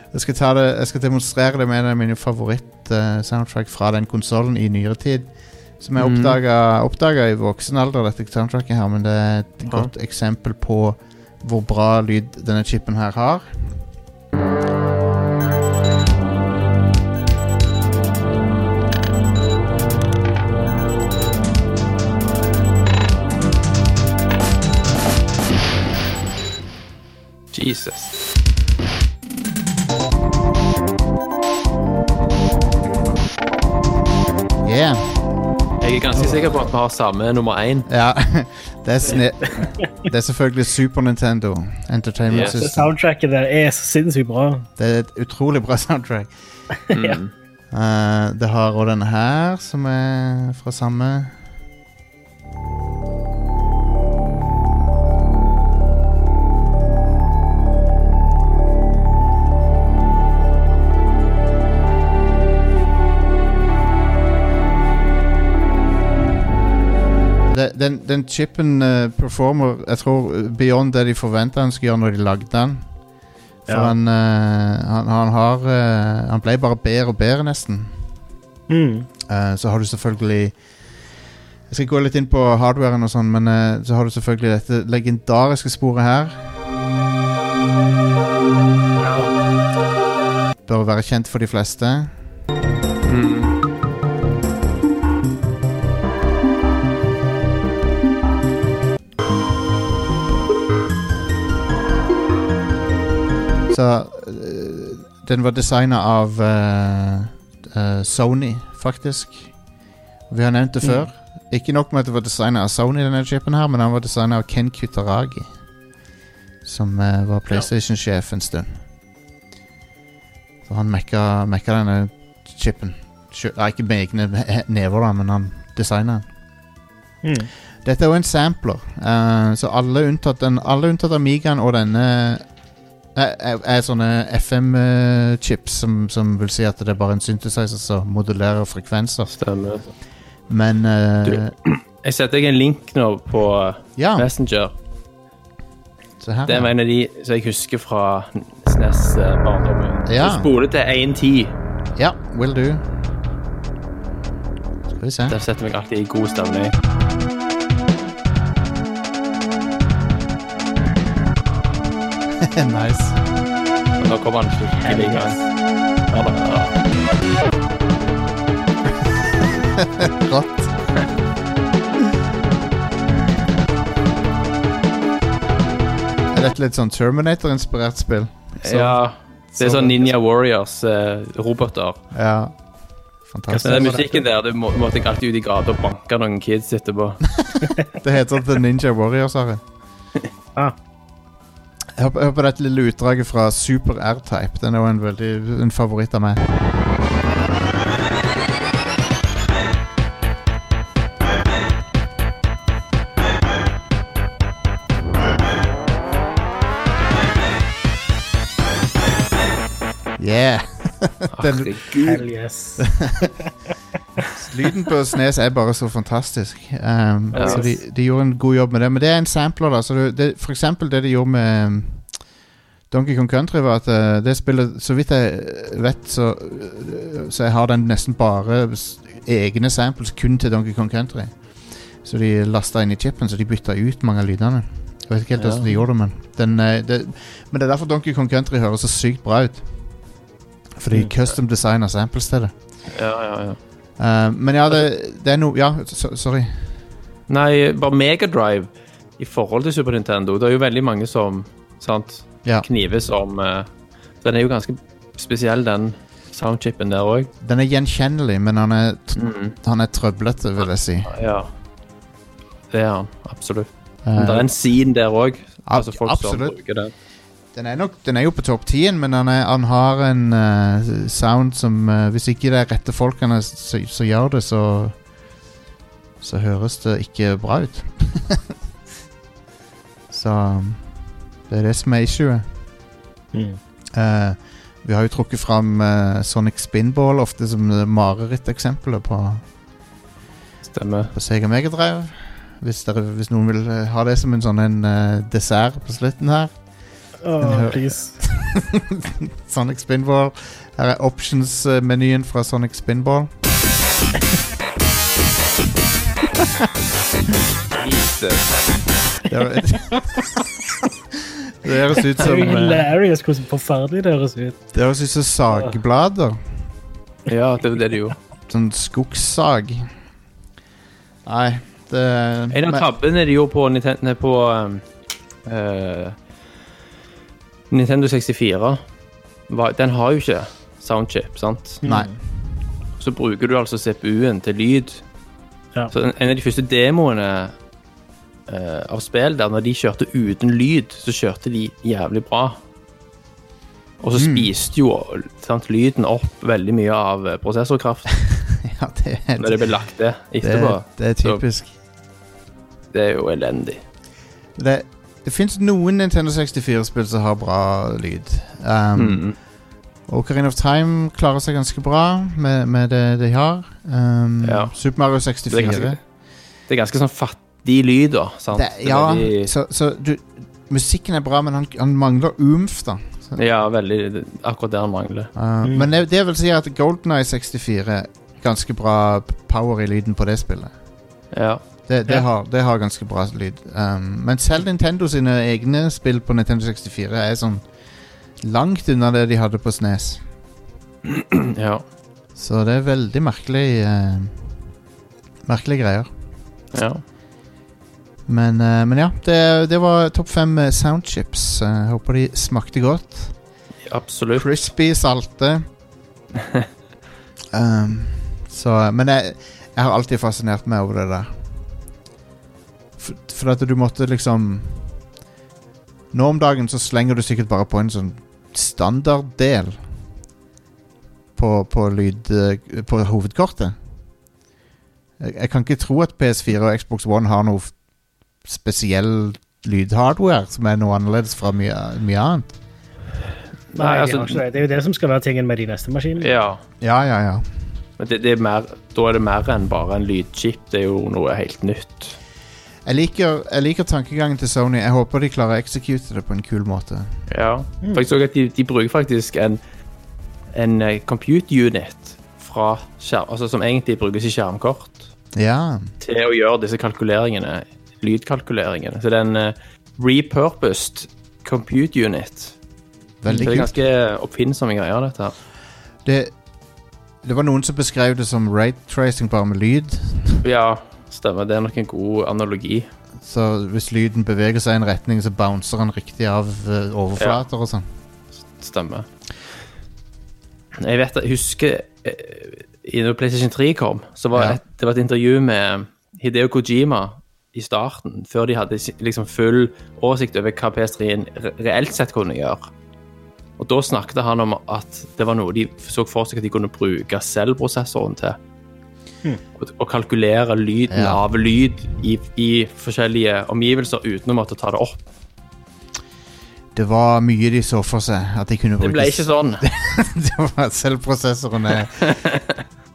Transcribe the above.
Jeg skal, ta det, jeg skal demonstrere det med en av mine favoritt-soundtrack fra den konsollen i nyere tid. Som jeg Mm. oppdaga- oppdaga i voksen alder, dette soundtracket her, men det er et Ja. godt eksempel på hvor bra lyd denne chipen her har. Jesus. Yeah. Jeg er ganske sikker på at vi har samme nummer én. Ja, det er, sne det er selvfølgelig Super Nintendo Entertainment Yes. System. Soundtracket der er så sinnssykt bra. Det er et utrolig bra soundtrack. Ja. Mm. Eh, det har òg denne her, som er fra samme Det- Den, den chipen eh, performer jeg tror eh, beyond det de forventa han skulle gjøre når de lagde den. For Ja. han, eh, han, han har eh, Han ble bare bedre og bedre, nesten. Mm. Eh, så har du selvfølgelig Jeg skal gå litt inn på hardwaren og sånn, men eh, så har du selvfølgelig dette legendariske sporet her. Bør være kjent for de fleste. Så eh, Den var designa av eh, eh, Sony, faktisk. Vi har nevnt det før. Ikke nok med at det var designa av Sony, denne chipen her, men han var designa av Ken Kutaragi. Som eh, var PlayStation-sjef en stund. Så han mekka, mekka denne chipen. Sjø- Nei, ikke med egne he- never, da, men han designa den. Mm. Dette er jo en sampler, eh, så alle unntatt, den, alle unntatt Amigaen og denne er, er, er sånne FM-chips som, som vil si at det er bare en synthesizer som modulerer frekvenser. Stemmer. Men eh, Jeg setter deg en link nå på Ja, Messenger. se her. Det er ja. en av de som jeg husker fra SNES eh, barndommen. Ja. Så Spole til 1.10. Ja, will do. Skal vi se. Det setter meg alltid i god stemning. nice. Og nå kommer han skikkelig i gang. Ja, da, ja. Rått. Er dette litt sånn Terminator-inspirert spill? Så- ja. Det er sånn Ninja Warriors-roboter. Ja. Men Fantastisk. den musikken der, du må, måtte jeg alltid ut i gata og banke noen kids etterpå. Det heter The Ninja Warriors, Are. Ah. Hør på- hør på dette lille utdraget fra Super R-Type. Den er jo en, veldig, en favoritt av meg. Yeah! Den- Herregud. Hell yes. Lyden på Snes er bare så fantastisk. Um, Ja. Så de, de gjorde en god jobb med det. Men det er en sampler, da. Så det, det, for eksempel det de gjorde med um, Donkey Kong Country, var at uh, det spillet Så vidt jeg vet, så, uh, så jeg har den nesten bare s- egne samples kun til Donkey Kong Country. Så de lasta inn i chipen, så de bytta ut mange av lydene. Jeg vet ikke helt Ja. hvordan de gjorde det, men den, uh, det, Men det er derfor Donkey Kong Country høres så sykt bra ut. Fordi Mm. custom designer samples til det. Ja, ja, ja. Eh, men ja, det, det er noe Ja, so, sorry. Nei, bare Megadrive i forhold til Super Nintendo. Det er jo veldig mange som sant, Ja. knives om eh, Den er jo ganske spesiell, den soundchipen der òg. Den er gjenkjennelig, men han er, t- han er trøblete, vil jeg si. Ja. Det er han, absolutt. Eh, Men det er en scene der òg. ab- Altså folk absolutt. som bruker den. den, er nok, den er jo på topp 10 men han, er, han har en eh, sound som eh, Hvis ikke det er rette folkene som som gjør det, så Så høres det ikke bra ut. så um, det er det som er issuet. Mm. Eh, vi har jo trukket fram eh, Sonic Spinball ofte som det mareritteksempelet på Stemmer. på Sega Mega Drive. Hvis, dere, hvis noen vil eh, ha det som en sånn en, eh, dessert på slutten her. Åh, please. Sonic Spinball. Her er options-menyen fra Sonic Spinball. Det hø- Det høres ut Det er som jo eh, hilarious hvordan forferdelig det høres ut. Det høres ut som sagblader. Ja, det var det de gjorde. Sånn skogssag. Nei, det En av men- tabbene de gjorde på, Ninten- nei, på um, eh, Nintendo 64 var, Den har jo ikke soundchip, sant? Nei. Så bruker du altså CPU-en til lyd. Ja. Så en, en av de første demoene eh, av spill der, når de kjørte uten lyd, så kjørte de jævlig bra. Og så spiste jo sant, lyden opp veldig mye av eh, prosessorkraft Ja, det, er- når det ble lagt det det, etterpå. det er Så- typisk. Det er jo elendig. Det, det fins noen Nintendo 64-spill som har bra lyd. Um, Mm. Ocarina of Time klarer seg ganske bra med, med det de har. Um, Ja. Super Mario Det er 64. ganske, det er ganske sånn fattig lyd, da. Sant? det, ja, veldig, så, så du Musikken er bra, men han, han mangler umf, da. ja, veldig akkurat der han mangler. Uh, Men det, det vil si at Golden Eye 64 ganske bra power i lyden på det spillet. Ja. Det, det, Ja. har, det har ganske bra lyd. Um, men selv Nintendo sine egne spill på Nintendo 64 er sånn langt unna det de hadde på Snes. ja. Så det er veldig merkelig eh, Merkelige greier. ja. Men, eh, men ja, det, det var topp fem eh, soundchips. Eh, håper de smakte godt. absolutt. Crispy, salte. um, så, men jeg, jeg har alltid fascinert meg over det der. For, for at du måtte liksom Nå om dagen så slenger du sikkert bare på en sånn standarddel på, på lyd eh, På hovedkortet. Jeg, jeg kan ikke tro at PS4 og Xbox One har noe f- spesiell lydhardware som er noe annerledes fra mye, mye annet. Nei, de altså- har ikke det. det er jo det som skal være tingen med de neste maskinene. Ja. Ja, ja, ja. Men det, det er mer, da er det mer enn bare en lydchip. Det er jo noe helt nytt. Jeg liker, jeg liker tankegangen til Sony. Jeg håper de klarer å execute det på en kul måte. Ja. For jeg så at de, de bruker faktisk en, en eh, compute unit fra skjerm, altså som egentlig brukes i skjermkort, Ja. til å gjøre disse kalkuleringene, lydkalkuleringene. Så det er en eh, repurposed compute unit. Veldig Så det er kult. ganske oppfinnsomme greier, dette her. Det, det var noen som beskrev det som rate-tracing bare med lyd. Ja, stemmer. Det er nok en god analogi. Så hvis lyden beveger seg i en retning, så bouncer han riktig av eh, overflater og sånn. Stemmer. Jeg vet, jeg husker eh, Når PlayStation 3 kom, så var Ja. et, det var et intervju med Hideo Kojima i starten, før de hadde si- liksom full oversikt over hva PS3-en re- reelt sett kunne gjøre. Og Da snakket han om at det var noe de så for seg at de kunne bruke selvprosessoren til. Å å kalkulere lyden Hm. Ja. av lyd i, i forskjellige omgivelser uten å måtte ta det opp. Det var mye de så for seg at de kunne Det bruke. ble ikke sånn. det var selvprosessoren er